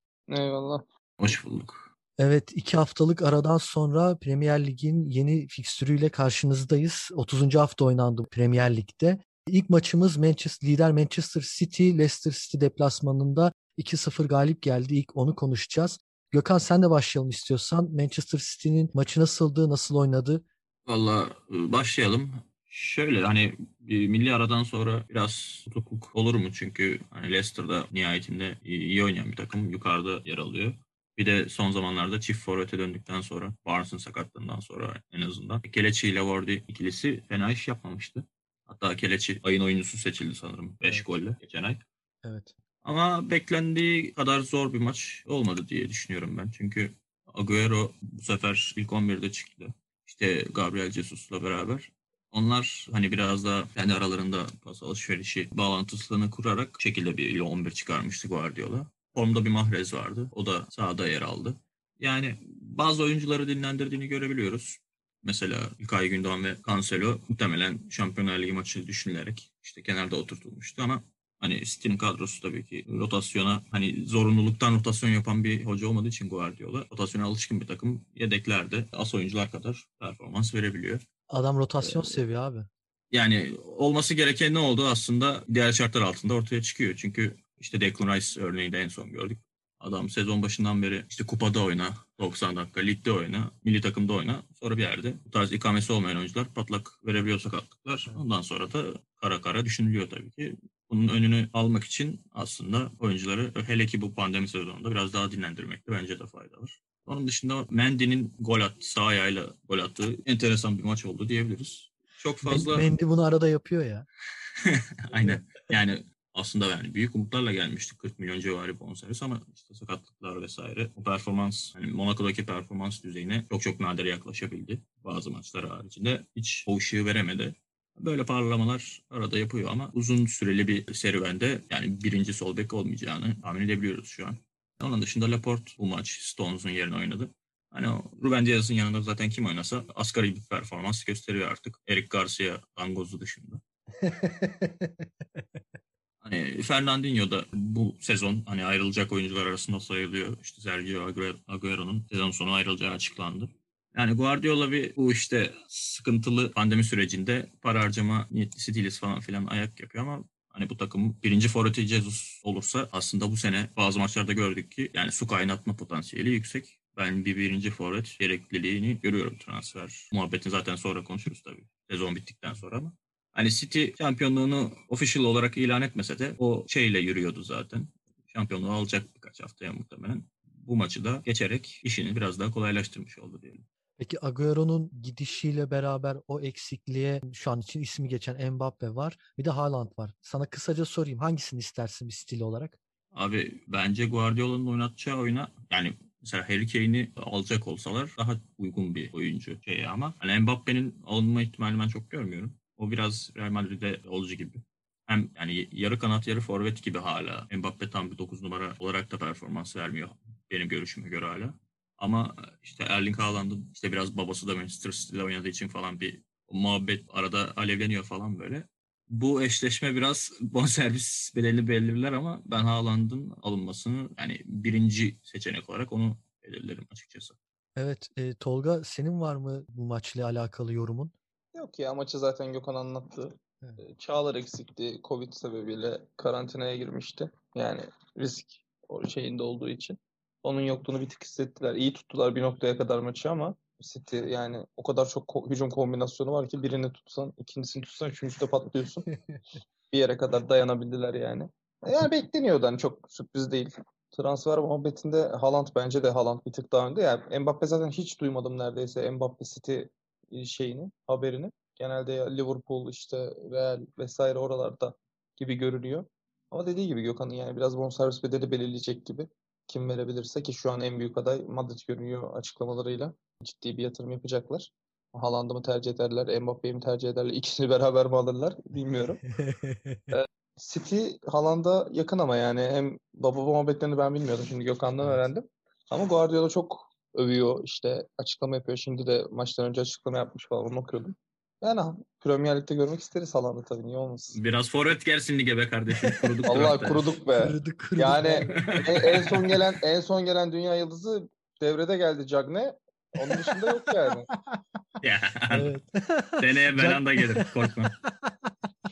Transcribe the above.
Eyvallah. Hoş bulduk. Evet, iki haftalık aradan sonra Premier Lig'in yeni fikstürüyle karşınızdayız. 30. hafta oynandı Premier Lig'de. İlk maçımız Manchester lider Manchester City, Leicester City deplasmanında 2-0 galip geldi. İlk onu konuşacağız. Gökhan sen de başlayalım istiyorsan. Manchester City'nin maçı nasıldı, nasıl oynadı? Valla e, başlayalım. Şöyle hani milli aradan sonra biraz tutukluk olur mu? Çünkü hani Leicester'da nihayetinde iyi oynayan bir takım yukarıda yer alıyor. Bir de son zamanlarda çift forvete döndükten sonra Barnes'ın sakatlığından sonra en azından Kelechi ile Wardy ikilisi fena iş yapmamıştı. Hatta Kelechi ayın oyuncusu seçildi sanırım 5 evet. golle geçen ay. Evet. Ama beklendiği kadar zor bir maç olmadı diye düşünüyorum ben. Çünkü Agüero bu sefer ilk 11'de çıktı. İşte Gabriel Jesus'la beraber. Onlar hani biraz da kendi aralarında pas alışverişi bağlantısını kurarak şekilde bir 11 çıkarmıştı Guardiola. Formda bir Mahrez vardı. O da sahada yer aldı. Yani bazı oyuncuları dinlendirdiğini görebiliyoruz. Mesela İlkay Gündoğan ve Cancelo muhtemelen Şampiyonlar Ligi maçı düşünülerek işte kenarda oturtulmuştu ama Hani City'nin kadrosu tabii ki rotasyona hani zorunluluktan rotasyon yapan bir hoca olmadığı için Guardiola rotasyona alışkın bir takım yedeklerde as oyuncular kadar performans verebiliyor. Adam rotasyon ee, seviyor abi. Yani olması gereken ne oldu aslında diğer şartlar altında ortaya çıkıyor. Çünkü işte Declan Rice örneği de en son gördük. Adam sezon başından beri işte kupada oyna, 90 dakika ligde oyna, milli takımda oyna. Sonra bir yerde bu tarz ikamesi olmayan oyuncular patlak verebiliyor sakatlıklar. Ondan sonra da kara kara düşünülüyor tabii ki. Bunun önünü almak için aslında oyuncuları hele ki bu pandemi sezonunda biraz daha dinlendirmekte bence de fayda var. Onun dışında Mendy'nin gol attı, sağ ayağıyla gol attığı enteresan bir maç oldu diyebiliriz. Çok fazla... Mendy bunu arada yapıyor ya. Aynen. Yani aslında yani büyük umutlarla gelmiştik 40 milyon civarı bonservis ama işte sakatlıklar vesaire o performans yani Monaco'daki performans düzeyine çok çok nadir yaklaşabildi bazı maçlar haricinde hiç o ışığı veremedi. Böyle parlamalar arada yapıyor ama uzun süreli bir serüvende yani birinci sol bek olmayacağını tahmin edebiliyoruz şu an. Onun dışında Laporte bu maç Stones'un yerine oynadı. Hani Ruben Diaz'ın yanında zaten kim oynasa asgari bir performans gösteriyor artık. Eric Garcia Angoz'u dışında. hani Fernandinho da bu sezon hani ayrılacak oyuncular arasında sayılıyor. İşte Sergio Agüero'nun sezon sonu ayrılacağı açıklandı. Yani Guardiola bir bu işte sıkıntılı pandemi sürecinde para harcama niyetlisi değiliz falan filan ayak yapıyor ama hani bu takım birinci forveti Jesus olursa aslında bu sene bazı maçlarda gördük ki yani su kaynatma potansiyeli yüksek. Ben bir birinci forvet gerekliliğini görüyorum transfer. Muhabbetin zaten sonra konuşuruz tabii. Sezon bittikten sonra ama. Hani City şampiyonluğunu official olarak ilan etmese de o şeyle yürüyordu zaten. Şampiyonluğu alacak birkaç haftaya muhtemelen. Bu maçı da geçerek işini biraz daha kolaylaştırmış oldu diyelim. Peki Agüero'nun gidişiyle beraber o eksikliğe şu an için ismi geçen Mbappe var. Bir de Haaland var. Sana kısaca sorayım hangisini istersin bir stil olarak? Abi bence Guardiola'nın oynatacağı oyuna yani mesela Harry Kane'i alacak olsalar daha uygun bir oyuncu şey ama hani Mbappe'nin alınma ihtimali ben çok görmüyorum. O biraz Real Madrid'de olucu gibi. Hem yani yarı kanat yarı forvet gibi hala. Mbappe tam bir 9 numara olarak da performans vermiyor benim görüşüme göre hala. Ama işte Erling Haaland'ın işte biraz babası da Manchester City'de oynadığı için falan bir muhabbet arada alevleniyor falan böyle. Bu eşleşme biraz bonservis bedelini belirler ama ben Haaland'ın alınmasını yani birinci seçenek olarak onu belirlerim açıkçası. Evet e, Tolga senin var mı bu maçla alakalı yorumun? Yok ya maçı zaten Gökhan anlattı. Evet. Çağlar eksikti. Covid sebebiyle karantinaya girmişti. Yani risk o şeyinde olduğu için. Onun yokluğunu bir tık hissettiler. İyi tuttular bir noktaya kadar maçı ama City yani o kadar çok ko- hücum kombinasyonu var ki birini tutsan, ikincisini tutsan üçüncüde patlıyorsun. bir yere kadar dayanabildiler yani. Yani bekleniyordu hani çok sürpriz değil. Transfer muhabbetinde Haaland bence de Haaland bir tık daha önde. Yani Mbappe zaten hiç duymadım neredeyse Mbappe City şeyini, haberini. Genelde Liverpool işte Real vesaire oralarda gibi görünüyor. Ama dediği gibi Gökhan'ın yani biraz bonservis bedeli belirleyecek gibi kim verebilirse ki şu an en büyük aday Madrid görünüyor açıklamalarıyla. Ciddi bir yatırım yapacaklar. Haaland'ı mı tercih ederler, Mbappe'yi mi tercih ederler, ikisini beraber mi alırlar bilmiyorum. ee, City Haaland'a yakın ama yani hem baba muhabbetlerini ben bilmiyordum. Şimdi Gökhan'dan evet. öğrendim. Ama Guardiola çok övüyor işte açıklama yapıyor. Şimdi de maçtan önce açıklama yapmış falan onu okuyordum. Yani Premier Lig'de görmek isteriz Haaland'ı tabii niye olmasın. Biraz forvet gelsin lige be kardeşim. Kuruduk Allah tarafta. kuruduk be. Kırdı, kırdı. Yani en, en son gelen en son gelen dünya yıldızı devrede geldi Cagne. Onun dışında yok yani. Ya, Evet. seneye Belanda gelir korkma.